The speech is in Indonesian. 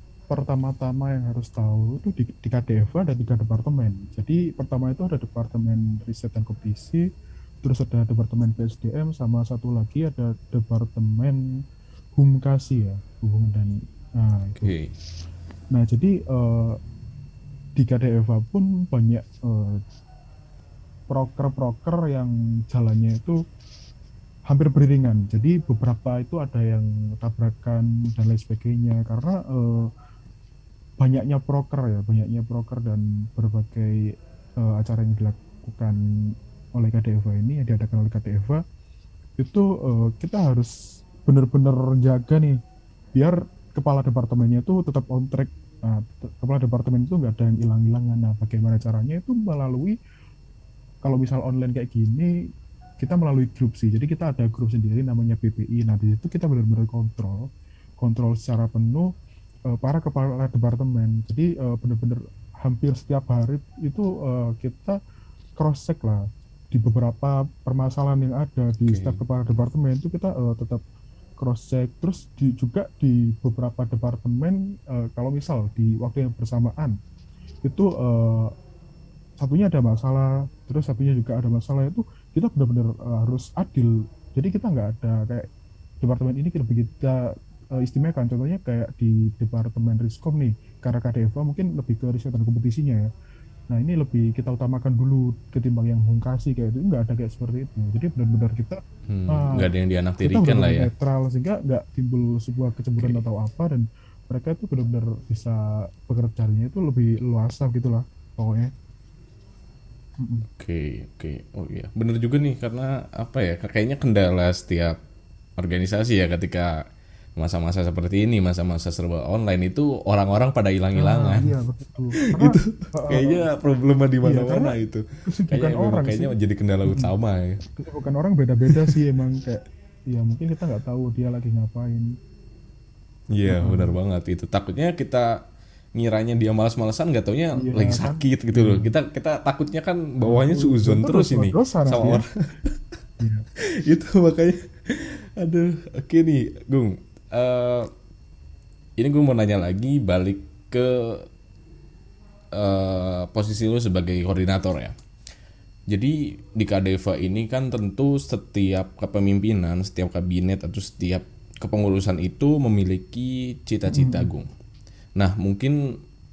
pertama-tama yang harus tahu itu di, di KDFA ada tiga departemen. Jadi pertama itu ada departemen riset dan kompetisi, terus ada departemen PSDM, sama satu lagi ada departemen humkasi ya, hubungan dan nah itu. Okay. Nah jadi uh, di KDEVA pun banyak uh, proker-proker yang jalannya itu hampir beriringan. Jadi beberapa itu ada yang tabrakan dan lain sebagainya karena uh, banyaknya proker ya, banyaknya proker dan berbagai uh, acara yang dilakukan oleh KDEVA ini yang diadakan oleh KDEVA itu uh, kita harus benar-benar jaga nih biar kepala departemennya itu tetap on track Nah, kepala departemen itu nggak ada yang hilang-hilangan. Nah, bagaimana caranya itu melalui kalau misal online kayak gini kita melalui grup sih. Jadi kita ada grup sendiri namanya BPI. Nah, di situ kita benar-benar kontrol, kontrol secara penuh uh, para kepala departemen. Jadi uh, benar-benar hampir setiap hari itu uh, kita cross check lah di beberapa permasalahan yang ada di Oke. setiap kepala departemen itu kita eh, tetap cross check terus di, juga di beberapa departemen eh, kalau misal di waktu yang bersamaan itu eh, satunya ada masalah terus satunya juga ada masalah itu kita benar-benar eh, harus adil. Jadi kita nggak ada kayak departemen ini lebih kita eh, istimewakan. Contohnya kayak di departemen riskom nih karena KDFA mungkin lebih ke riset dan kompetisinya ya nah ini lebih kita utamakan dulu ketimbang yang hungkasi kayak itu nggak ada kayak seperti itu jadi benar-benar kita Hmm, Ah, nggak ada yang kita dianaktirikan lah benar-benar ya. netral sehingga nggak timbul sebuah kecemburuan atau apa dan mereka itu benar-benar bisa bekerjanya itu lebih luasa gitulah pokoknya. Oke, oke. Oh iya, bener juga nih karena apa ya? Kayaknya kendala setiap organisasi ya ketika masa-masa seperti ini, masa-masa serba online itu orang-orang pada Ah, hilang-hilangan. iya betul karena itu kayaknya problema di mana-mana karena itu. Kayaknya orang kayaknya sih jadi kendala utama ya. kesibukan orang beda-beda sih emang kayak ya mungkin kita nggak tahu dia lagi ngapain Iya, benar banget itu. Takutnya kita ngiranya dia malas-malasan nggak taunya Iya, lagi kan? sakit gitu loh. Kita kita takutnya kan bawahnya Suzon terus terus, ini sama orang. Iya. itu makanya aduh oke nih Gung Eh, ini gue mau nanya lagi balik ke eh, posisi lu sebagai koordinator ya. Jadi di Kadeva ini kan tentu setiap kepemimpinan setiap kabinet atau setiap kepengurusan itu memiliki cita-cita Gung nah mungkin